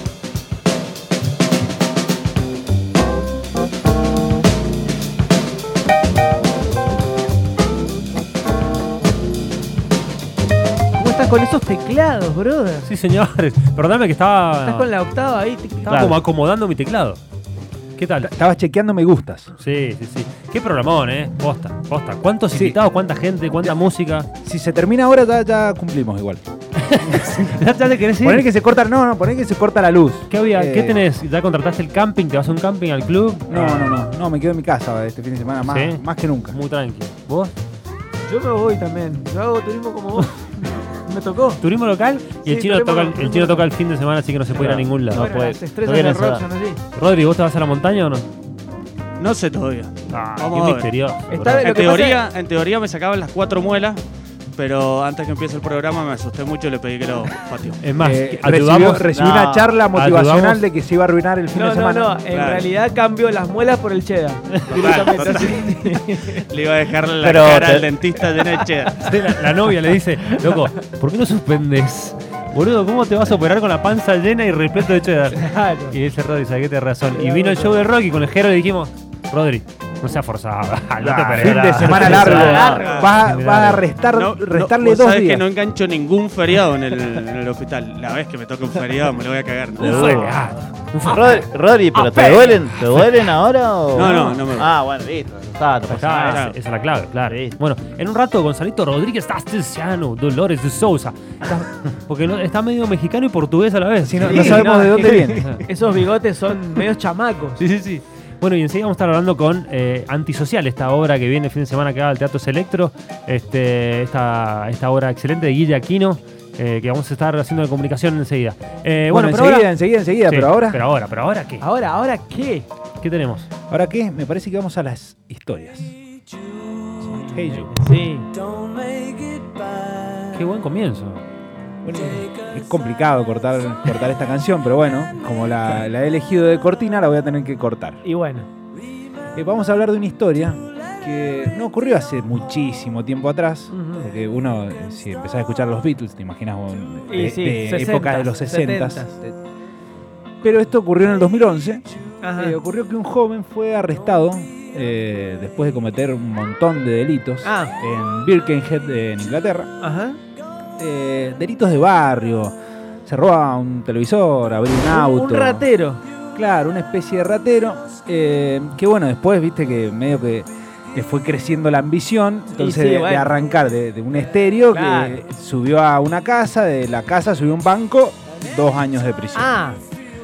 ¿Cómo estás con esos teclados, brother? Sí, señores. Perdóname que estaba. Estás con la octava ahí. Estaba Claro. como acomodando mi teclado. ¿Qué tal? Estabas chequeando me gustas. Sí, sí, sí. Qué programón, ¿eh? Posta, posta. ¿Cuántos Sí. invitados, cuánta gente, cuánta música? Si se termina ahora, ya, ya cumplimos igual. ¿Ya, ya te querés ir? Poner que se corta. No, no, poner que se corta la luz. ¿Qué, había, Eh, ¿Qué tenés? ¿Ya contrataste el camping? ¿Te vas a un camping al club? No, no, no. No, me quedo en mi casa este fin de semana más, ¿Sí? más que nunca. Muy tranquilo. ¿Vos? Yo me voy también. Yo hago turismo como vos. me tocó. Turismo local y el Sí, chino turismo toca local, el, el chino toca el fin de semana, así que no se puede ir a ningún lado. Bueno, pues, puede. las estrellas No de viene rock sola. son así. Rodri, ¿vos te vas a la montaña o no? No sé todavía. Ah, Vamos a qué ver. misterioso. Está bro. Lo En que teoría, en teoría me sacaban las cuatro muelas, pero antes que empiece el programa me asusté mucho y le pedí que lo pateó. Es más, Eh, que recibió ayudamos. recibió no, una charla motivacional ayudamos. de que se iba a arruinar el fin No, de no, semana. no. En Claro. realidad cambió las muelas por el cheddar. Total, Directamente, así. Le iba a dejar la Pero cara te- al dentista llena de cheddar. la, la novia le dice, loco, ¿por qué no suspendes? Boludo, ¿cómo te vas a operar con la panza llena y repleto de cheddar? Claro. Y dice Rodri, sabés que tenés razón. Y vino el show de Rocky con el Jero y dijimos, Rodri, no seas forzado. No te Ah, perdés fin nada. de semana Fin de largo. semana largo. Vas, a- Fin de vas a largo. restar, No, no, restarle vos dos sabés que días. Eh, no engancho ningún feriado en el, en el hospital. La vez que me toque un feriado me lo voy a cagar. Un ¿no? feriado. Un feriado. Rodri, Rodri, pero ¿te duelen? ¿Te duelen ahora o.? No, no, no me duele. Ah, bueno, listo. ya Está, Ya no pasa está, nada. esa, Claro. esa es la clave, claro. Bueno, en un rato Gonzalito Rodríguez Astesiano, Dolores de Sousa. Porque no- está medio mexicano y portugués a la vez. Si no, Sí, no sabemos no, de es dónde que- viene. Esos bigotes son medios chamacos. Sí, sí, sí. Bueno, y enseguida vamos a estar hablando con eh, Antisocial, esta obra que viene el fin de semana acá al Teatro Selectro, este, esta, esta obra excelente de Guille Aquino, eh, que vamos a estar haciendo de comunicación enseguida. Eh, bueno, pero bueno, enseguida, ahora, enseguida, enseguida, Sí, pero ahora. Pero ahora, pero ahora, ¿qué? Ahora, ¿ahora qué? ¿Qué tenemos? ¿Ahora qué? Me parece que vamos a las historias. Hey you. Sí. Qué buen comienzo. Bueno, es complicado cortar, cortar esta canción, pero bueno, como la, la he elegido de cortina, la voy a tener que cortar. Y bueno, Eh, vamos a hablar de una historia que no ocurrió hace muchísimo tiempo atrás, Ujú. porque uno, eh, si empezás a escuchar los Beatles, te imaginas bueno, de, Y sí, de 60s, época de los 60. 70s. Pero esto ocurrió en el 2011. Ajá. Eh, ocurrió que un joven fue arrestado eh, después de cometer un montón de delitos Ah. en Birkenhead, en Inglaterra. Ajá. eh, delitos de barrio. Se roba un televisor, abrió un auto. Un ratero. Claro, una especie de ratero. eh, que bueno, después viste que medio que le fue creciendo la ambición. Entonces, sí, de, de bueno. arrancar de, de un estéreo Claro. que subió a una casa, de la casa subió a un banco, dos años de prisión. Ah,